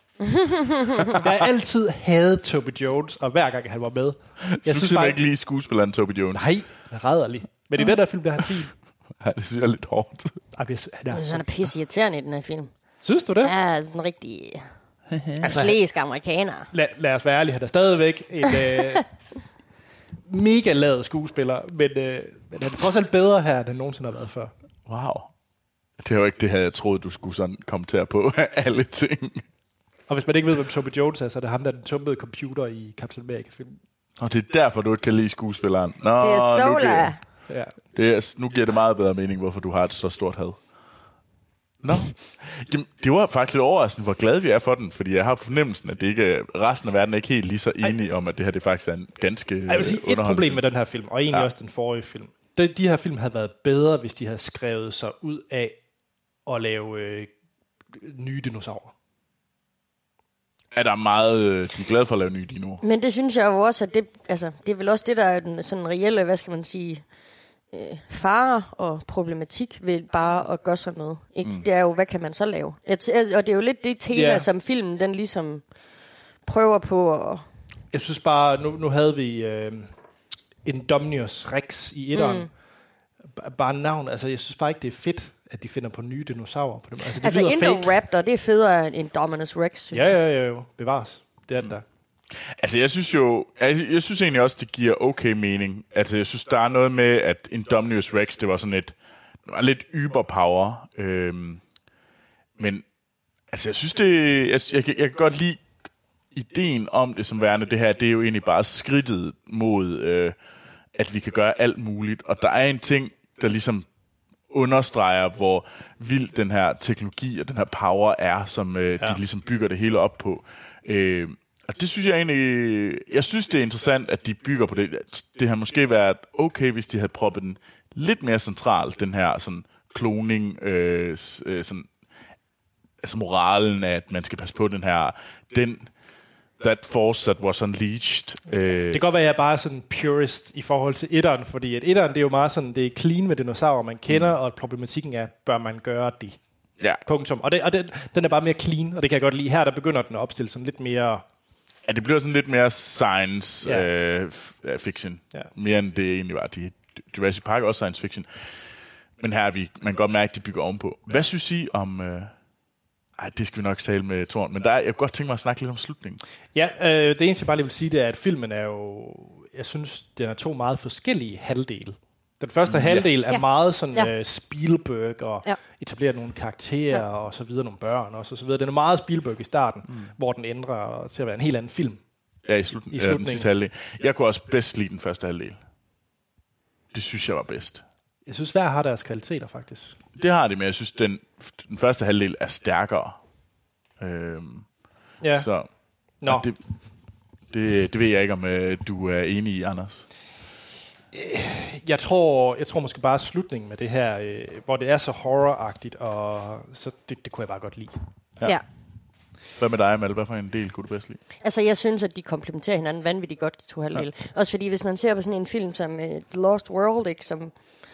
jeg har altid hadet Toby Jones, og hver gang han var med. jeg synes bare- ikke lige skuespilleren Toby Jones. Nej, rædderlig. Men i den der film, der er han fin. Ja, det synes jeg er lidt hårdt. Ej, men jeg sy- han er Altså, så han er pisse irriterende i den her film. Synes du det? Ja. Ja, sådan en rigtig slæsk amerikaner. Lad, lad os være ærlige, han er stadigvæk en øh, mega lavet skuespiller, men, øh, men han er trods alt bedre her, end han nogensinde har været før. Wow. Det er jo ikke det her, jeg troede, du skulle sådan kommentere på alle ting. Og hvis man ikke ved, hvem Toby Jones er, så er det ham, der er den tumpede computer i Captain America-filmen. Og det er derfor, du ikke kan lide skuespilleren. Nå, Det er nu Sola. giver- Ja. Det er, nu giver det meget bedre mening, hvorfor du har et så stort had. Nå. Jamen, det var faktisk lidt overraskende, hvor glad vi er for den, fordi jeg har fornemmelsen, at det ikke, resten af verden er ikke helt lige så enige om, at det her det faktisk er en ganske Jeg vil sige, et problem med den her film, og egentlig Ja. ja. også den forrige film, de, de her film havde været bedre, hvis de havde skrevet sig ud af at lave øh, nye dinosaurer. Er der meget, øh, de er glade for at lave nye dinoer? Men det synes jeg jo også, at det, altså, det er vel også det, der er den sådan reelle, hvad skal man sige, øh, fare og problematik ved bare at gøre sådan noget. Ikke? Mm. Det er jo, hvad kan man så lave? Jeg t- og det er jo lidt det tema, Ja. yeah. som filmen den ligesom prøver på at... Jeg synes bare, nu, nu havde vi øh, en Domnios Rex i etteren. Mm. Bare navn, altså jeg synes bare ikke, det er fedt, at de finder på nye dinosaurer. På dem. Altså, det Altså, lyder fake. Indoraptor, det er federe end Dominus Rex, synes Ja, ja, ja, jo. bevares. Det er den der. Altså, jeg synes jo, jeg, jeg synes egentlig også, det giver okay mening. Altså, jeg synes, der er noget med, at Indominus Rex, det var sådan et, det var lidt yberpower. Øhm, men, altså, jeg synes det, jeg, jeg, jeg kan godt lide ideen om det som værende, det her, det er jo egentlig bare skridtet mod, øh, at vi kan gøre alt muligt. Og der er en ting, der ligesom understreger, hvor vild den her teknologi og den her power er, som øh, ja. de ligesom bygger det hele op på. Øh, og det synes jeg egentlig, jeg synes det er interessant, at de bygger på det. Det har måske været okay, hvis de havde proppet den lidt mere centralt, den her sådan kloning, øh, s- øh, sådan, altså moralen af, at man skal passe på den her, den, that force that was unleashed. Øh, Det kan godt være, at jeg er bare sådan purist i forhold til etteren, fordi at etteren, det er jo meget sådan, det er clean med dinosaurer, man kender, mm. og problematikken er, bør man gøre det? ja. Punktum. Og, det, og den, den er bare mere clean, og det kan jeg godt lide. Her, der begynder den at opstille sådan lidt mere... Ja, det bliver sådan lidt mere science Ja. yeah. øh, f- ja, fiction. Ja. Yeah. Mere end det egentlig var. De, Jurassic Park er også science fiction. Men her er vi, man kan godt mærke, at de bygger ovenpå. Hvad synes I om... Øh, ej, det skal vi nok tale med Torn. Men der, er- jeg kunne godt tænke mig at snakke lidt om slutningen. Ja, øh, det eneste, jeg bare lige vil sige, det er, at filmen er jo... Jeg synes, den er to meget forskellige halvdele. Den første halvdel er Mm, Ja. meget sådan Ja. ja. Spielberg og Ja. ja. etablerer nogle karakterer ja. og så videre, nogle børn også, og så videre. Den er meget Spielberg i starten, mm. hvor den ændrer til at være en helt anden film. Ja, i, slutten, I I slutningen. Øh, den slutningen. sidste halvdel. Jeg kunne også bedst lide den første halvdel. Det synes jeg var bedst. Jeg synes, hver har deres kvaliteter, faktisk. Det har det, men jeg synes, den, den første halvdel er stærkere. Øhm, Ja. ja. Så Nå. og Det, det, det ved jeg ikke, om øh, du er enig i, Anders. Jeg tror, jeg tror måske bare slutningen med det her, øh, hvor det er så horroragtigt, og så det, det kunne jeg bare godt lide. jeg. Ja. Hvad med dig, Mal? Hvad for en del kunne du bedst lide? Altså, jeg synes, at de komplementerer hinanden vanvittigt godt, de to halvdele. Ja. Også fordi, hvis man ser på sådan en film som uh, The Lost World, ikke, som